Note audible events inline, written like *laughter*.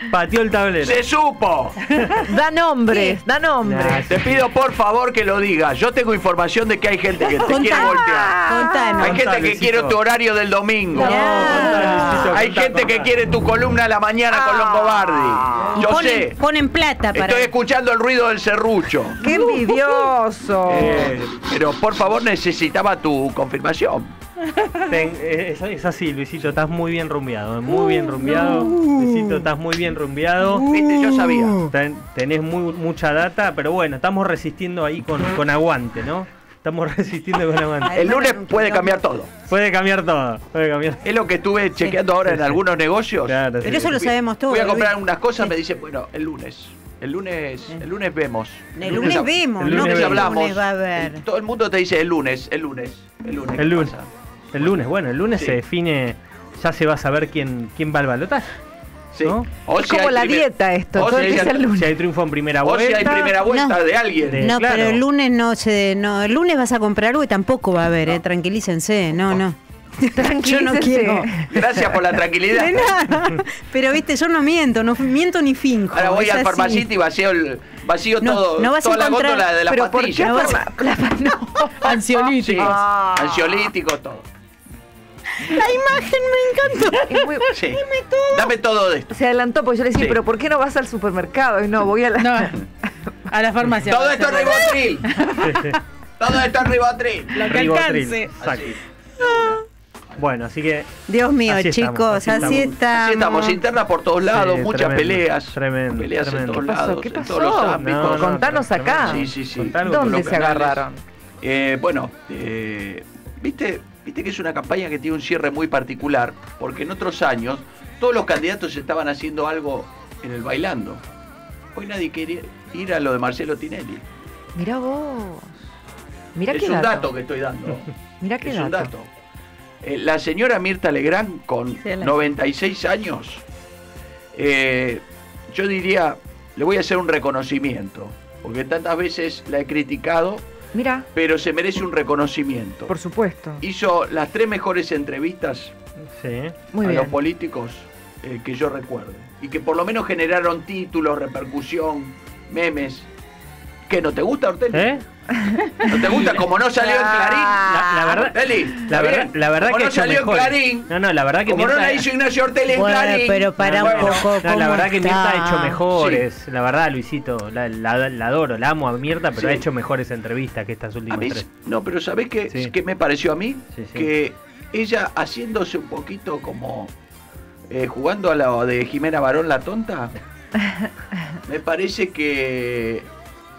Pateó el tablero. ¡Se supo! *laughs* Da nombres, da nombres. Nah, Te pido por favor que lo digas. Yo tengo información de que hay gente que te quiere voltear. Contanos. Hay gente que quiere tu horario del domingo. No, contá, Luisito, Hay contá, gente que quiere tu columna a la mañana con Longobardi. Yo ponen, sé. ponen plata para. Estoy escuchando el ruido del serrucho. ¡Qué envidioso! Eh, pero por favor necesitaba tu confirmación. Ten- eh, es, es así, Luisito, estás muy bien rumbeado, eh, muy bien rumbeado. Luisito, estás muy bien rumbeado. Viste, yo sabía. Ten- tenés muy, mucha data, pero bueno, estamos resistiendo ahí con, con aguante, ¿no? Estamos *laughs* resistiendo con aguante. El lunes puede cambiar todo. Puede cambiar todo, puede cambiar. Es lo que estuve chequeando ahora en algunos negocios. Claro, Pero sí. eso lo sabemos todos. Voy a comprar Luis. unas cosas, me dicen, bueno, el lunes. El lunes, el lunes vemos. El lunes vemos, el no lunes que el hablamos. lunes va a haber. El- todo el mundo te dice el lunes, el lunes, el lunes. El ¿qué lunes. pasa? El lunes, bueno, el lunes Sí. se define, ya se va a saber quién, quién va al balotaje. Sí. ¿No? O es si como la primer- dieta esto, o si hay- el lunes. Si hay triunfo en primera O si vuelta. hay primera vuelta No. de alguien. De- No, claro. pero el lunes no se. No, el lunes vas a comprar algo y tampoco va a haber, eh. Tranquilícense. No, no. *laughs* Yo no quiero. Gracias por la tranquilidad. De nada. Pero viste, yo no miento, no miento ni finjo. Ahora voy al farmacito y vacío, el, vacío No, todo, no vas a toda la encontrar- góndola de la Pero ¿por qué pastilla. No vas la- *laughs* no. Ansiolítico. Sí, Ah. ansiolítico, todo. La imagen me encantó. Muy- Sí. Dame todo de esto. Se adelantó porque yo le decía, Sí. pero ¿por qué no vas al supermercado? Y no, voy a la... No, *laughs* a la farmacia. Todo esto es ribotril. *laughs* todo esto es ribotril. Lo que Ribotril, alcance. exacto. Bueno, así que Dios mío, Así estamos, chicos, así así estamos. estamos. Así estamos, internas por todos lados, Sí, muchas tremendo, peleas. tremendo, peleas tremendo. en todos ¿Qué pasó? lados, ¿Qué en pasó? todos los ámbitos. No, no, Contanos acá. Sí, sí, sí. ¿Dónde se canales. agarraron? Eh, bueno, eh, viste, viste que es una campaña que tiene un cierre muy particular, porque en otros años todos los candidatos estaban haciendo algo en el bailando. Hoy nadie quiere ir a lo de Marcelo Tinelli. Mirá vos. Mirá es qué un dato. dato que estoy dando. *laughs* Mirá qué es dato. un dato. Eh, la señora Mirta Legrand, con Sí, la- 96 años, eh, yo diría, le voy a hacer un reconocimiento, porque tantas veces la he criticado, Mirá, pero se merece un reconocimiento. por supuesto. Hizo las tres mejores entrevistas sí. Muy a bien. los políticos eh, que yo recuerde, y que por lo menos generaron títulos, repercusión, memes. ¿Qué, no te gusta, Ortelli? ¿Eh? ¿No te gusta como no salió en Clarín? La, la verdad, Ortelli, la ¿está verdad, bien? la verdad Como que no salió mejor. en Clarín, No, no, la verdad que como no la hizo Ignacio Ortelli en Bueno, Clarín. pero para No, un poco. no, la ¿cómo verdad que Mirta ha hecho mejores. La verdad, Luisito, la, la- la adoro, la amo a Mirta, pero Sí. ha hecho mejores entrevistas que estas A últimas mí, tres. no, pero ¿sabés qué, Sí. qué me pareció a mí? Sí, sí. Que ella haciéndose un poquito como eh, jugando a la de Jimena Barón la tonta, *laughs* me parece que